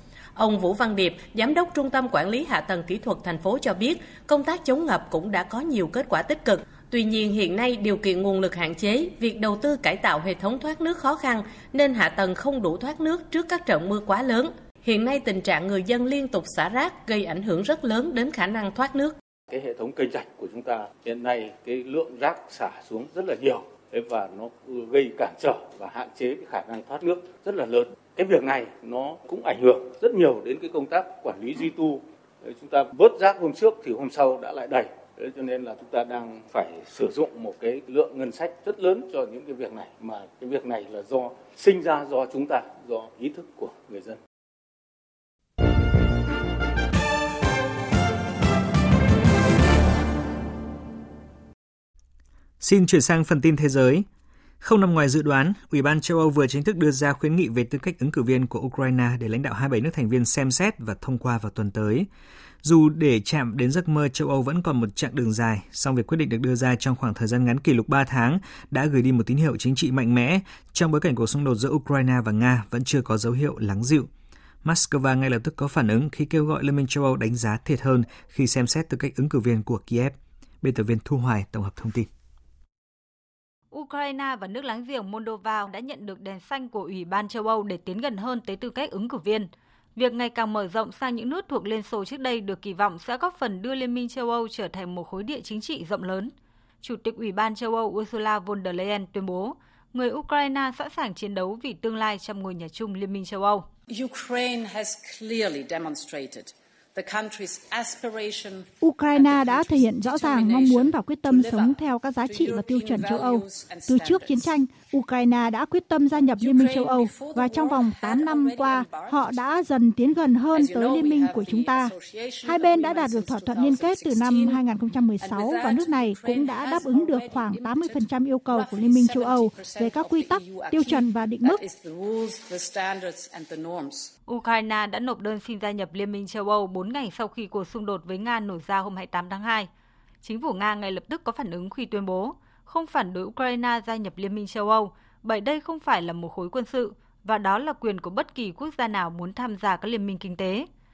Ông Vũ Văn Điệp, Giám đốc Trung tâm Quản lý Hạ tầng Kỹ thuật thành phố cho biết, công tác chống ngập cũng đã có nhiều kết quả tích cực. Tuy nhiên hiện nay điều kiện nguồn lực hạn chế, việc đầu tư cải tạo hệ thống thoát nước khó khăn nên hạ tầng không đủ thoát nước trước các trận mưa quá lớn. Hiện nay tình trạng người dân liên tục xả rác gây ảnh hưởng rất lớn đến khả năng thoát nước. Cái hệ thống kênh rạch của chúng ta hiện nay cái lượng rác xả xuống rất là nhiều và nó gây cản trở và hạn chế cái khả năng thoát nước rất là lớn. Cái việc này nó cũng ảnh hưởng rất nhiều đến cái công tác quản lý duy tu. Chúng ta vớt rác hôm trước thì hôm sau đã lại đầy. Thế cho nên là chúng ta đang phải sử dụng một cái lượng ngân sách rất lớn cho những cái việc này mà cái việc này là do sinh ra do chúng ta, do ý thức của người dân. Xin chuyển sang phần tin thế giới. Không nằm ngoài dự đoán, Ủy ban châu Âu vừa chính thức đưa ra khuyến nghị về tư cách ứng cử viên của Ukraine để lãnh đạo 27 nước thành viên xem xét và thông qua vào tuần tới. Dù để chạm đến giấc mơ châu Âu vẫn còn một chặng đường dài, song việc quyết định được đưa ra trong khoảng thời gian ngắn kỷ lục 3 tháng đã gửi đi một tín hiệu chính trị mạnh mẽ trong bối cảnh cuộc xung đột giữa Ukraine và Nga vẫn chưa có dấu hiệu lắng dịu. Moscow ngay lập tức có phản ứng khi kêu gọi Liên minh châu Âu đánh giá thiệt hơn khi xem xét tư cách ứng cử viên của Kiev. Biên tập viên Thu Hoài tổng hợp thông tin. Ukraine và nước láng giềng Moldova đã nhận được đèn xanh của Ủy ban châu Âu để tiến gần hơn tới tư cách ứng cử viên. Việc ngày càng mở rộng sang những nước thuộc Liên Xô trước đây được kỳ vọng sẽ góp phần đưa Liên minh châu Âu trở thành một khối địa chính trị rộng lớn. Chủ tịch Ủy ban châu Âu Ursula von der Leyen tuyên bố, người Ukraine sẵn sàng chiến đấu vì tương lai trong ngôi nhà chung Liên minh châu Âu. Ukraine has clearly demonstrated Ukraine đã thể hiện rõ ràng mong muốn và quyết tâm sống theo các giá trị và tiêu chuẩn châu Âu. Từ trước chiến tranh, Ukraine đã quyết tâm gia nhập Liên minh châu Âu và trong vòng 8 năm qua, họ đã dần tiến gần hơn tới Liên minh của chúng ta. Hai bên đã đạt được thỏa thuận liên kết từ năm 2016 và nước này cũng đã đáp ứng được khoảng 80% yêu cầu của Liên minh châu Âu về các quy tắc, tiêu chuẩn và định mức. Ukraine đã nộp đơn xin gia nhập Liên minh châu Âu 4 ngày sau khi cuộc xung đột với Nga nổ ra hôm 28 tháng 2. Chính phủ Nga ngay lập tức có phản ứng khi tuyên bố không phản đối Ukraine gia nhập Liên minh châu Âu, bởi đây không phải là một khối quân sự và đó là quyền của bất kỳ quốc gia nào muốn tham gia các liên minh kinh tế.